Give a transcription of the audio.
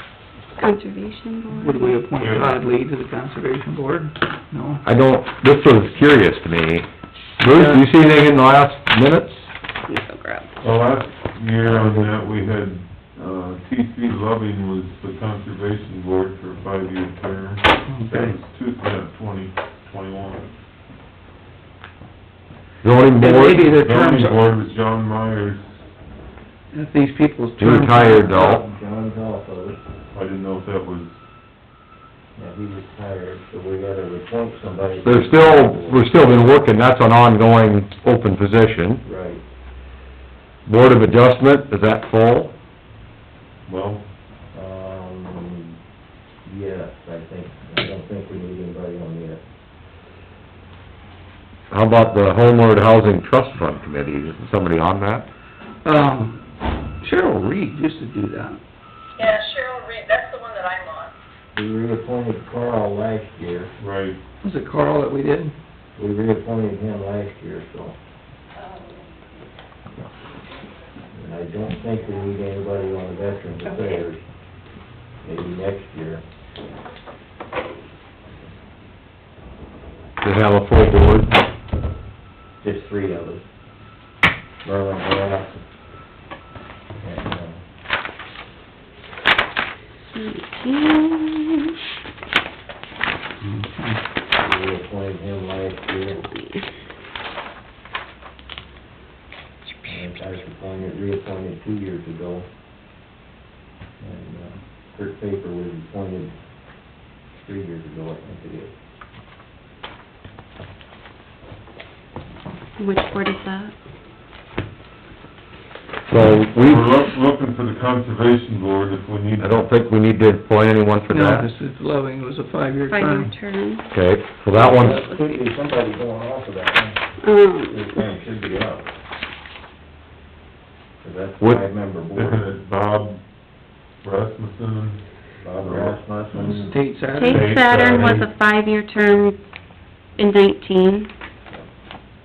Conservation Board. would we appoint Todd Lee to the conservation board? No? I don't, this was curious to me. Bruce, do you see anything in the last minutes? Let me go grab. Well, last year on that, we had, uh, T.C. Loving was the conservation board for a five-year term. That Okay. was two, uh, twenty, twenty-one. Zoning And board? maybe the terms Zoning are, board was John Myers. if these people's You're terms... tired, though. John's off of it, I didn't know if that was, now he retired, so we gotta appoint somebody. There's still, we're still been working, that's an ongoing open position. Right, Board of Adjustment, is that full? well, um, yes, I think, I don't think we need anybody on yet. How about the Homeward Housing Trust Fund Committee, is somebody on that? Um, Cheryl Reed used to do that. Yeah, Cheryl Reed, that's the one that I'm on. We reappointed Carl last year, right, Was it Carl that we did? we reappointed him last year, so, and I don't think we need anybody on the Veterans Affairs, maybe next year. They have a full board? just three of us. Merlin Glass and, uh, Nineteen. Mm-hmm. we appointed him last year. And I was appointed, reappointed two years ago. And, uh, Kurt Paper was appointed three years ago, I think it is. Which board is that? So we, we're loo- looking for the conservation board if we need. I don't think we need to appoint anyone for No, that. this is Loving, it was a five-year Five-year term. term. Okay, so that one's There Could be somebody going off of that one. This Um, term should be up. 'Cause that's What- what I remember, Looking board, at Bob Rasmussen, Bob Mm. Rasmussen. State Saturday. Tate Tate Saturn was Saturn. a five-year term in nineteen.